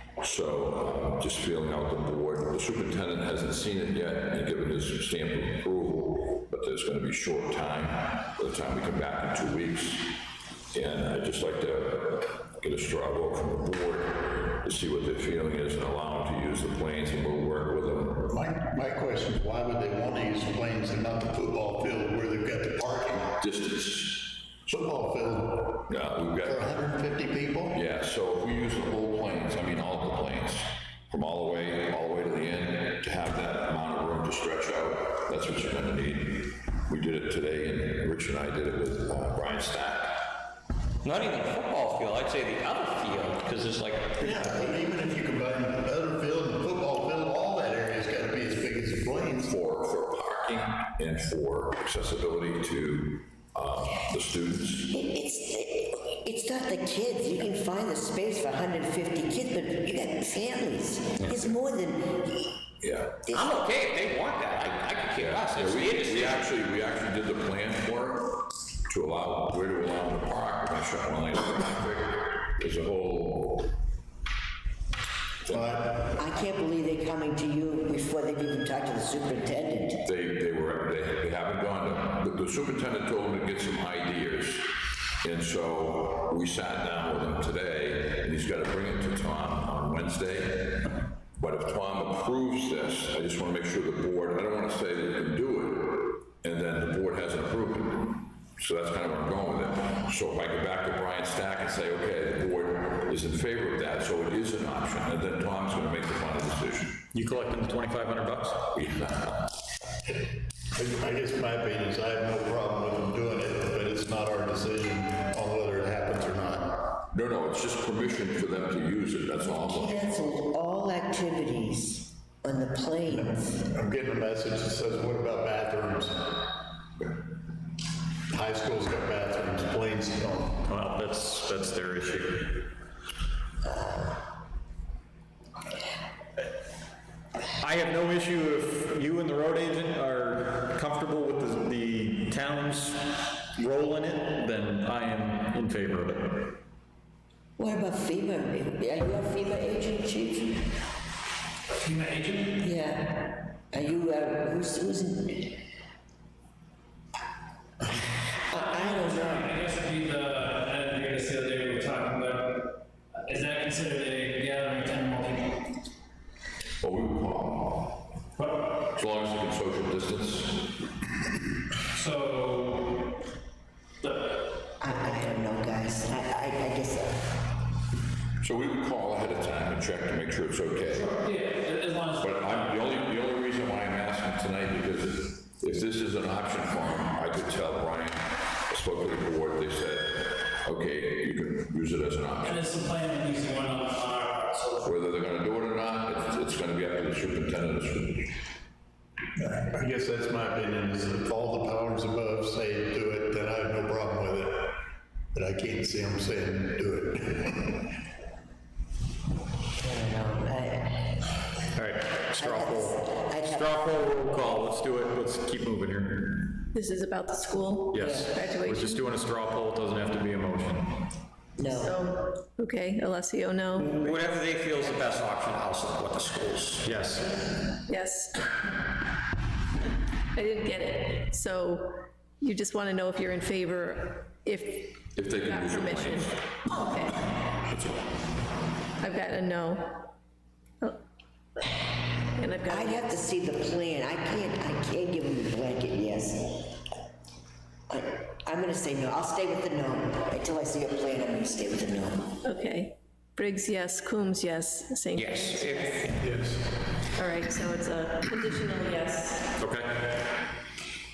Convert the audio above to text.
So um, just feeling out the board. The superintendent hasn't seen it yet and given his stamp of approval, but there's going to be short time by the time we come back in two weeks. And I'd just like to get a straw vote from the board to see what their feeling is and allow them to use the planes and we'll work with them. My, my question is, why would they want to use planes and not the football field where they've got the parking? Distance. Football field Yeah, we've got. for 150 people? Yeah, so if we use the whole planes, I mean, all the planes, from all the way, all the way to the end, to have that amount of room to stretch out, that's what you're gonna need. We did it today, and Rich and I did it with uh, Brian Stack. Not even the football field, I'd say the other field, because it's like, Yeah, but even if you combine the other field and the football field, all that area's got to be as big as the planes. For, for parking and for accessibility to, um, the students. It- It's, it- it's not the kids, you can find the space for hundred and fifty kids, but you got families, it's more than, Yeah. I'm okay if they want that, I, I could care less, it's We, the we industry. actually, we actually did the plan for it, to allow, where to allow them to park, and I shot one lane of traffic. There's a whole But I can't believe they're coming to you before they've even talked to the superintendent. They, they were, they, they haven't gone, to- the the superintendent told him to get some ideas. And so we sat down with him today, and he's gotta bring it to Tom on Wednesday. But if Tom approves this, I just wanna make sure the board, I don't wanna say they can do it, and then the board hasn't approved it. So that's kind of where I'm going with it. So if I go back to Brian Stack and say, okay, the board is in favor of that, so it is an option, and then Tom's gonna make the final decision. You collecting the twenty-five hundred bucks? I I guess my opinion is I have no problem with them doing it, but it's not our decision on whether it happens or not. No, no, it's just permission for them to use it, that's all. I'm looking for. Cancelled all activities on the planes. I'm getting a message that says, what about bathrooms? High schools got bathrooms, planes don't. Well, Uh, that's, that's their issue. I have no issue if you and the road agent are comfortable with the- the town's role in it, then I am in favor of it. What about FEMA? Are you a FEMA agent, chief? FEMA agent? Yeah. Are you, uh, who's, who's? in- I, I don't know. I guess it'd be the, I think it's the other day we were talking about, is that considered a gathering of ten more people? Well, we would call them. As long as they can social distance. So, the, I, I don't know, guys. I, I, I guess, uh, So we would call ahead of time and check to make sure it's okay. yeah, as long as, But I'm, the only, the only reason why I'm asking tonight, because if this is an option for him, I could tell Brian, I spoke to the board, they said, okay, you can use it as an option. and it's the plan of using one on on our part, so. Whether they're gonna do it or not, it's, it's gonna be up to the superintendent. I guess that's my opinion, is if all the powers above say do it, then I have no problem with it. But I can't see them saying do it. I don't know. I, All right, straw poll. I'd have- Straw poll roll call, let's do it, let's keep moving here. This is about the school? Yes, we're just Graduation? doing a straw poll, it doesn't have to be a motion. no. So, okay, Alessio, no. Whatever they feel is the best option, I'll support the schools. Yes, Yes. I didn't get it. So you just want to know if you're in favor, if If they you can got use your permission? planes. Okay. I've got a no. Oh. And I've got, I'd have to see the plan. I can't, I can't give them the blanket yes. I, I'm gonna say no. I'll stay with the no. Until I see a plan, I'm gonna stay with the no. okay. Briggs, yes. Coombs, yes. St. Yes, if, All right, so it's a conditional yes. okay.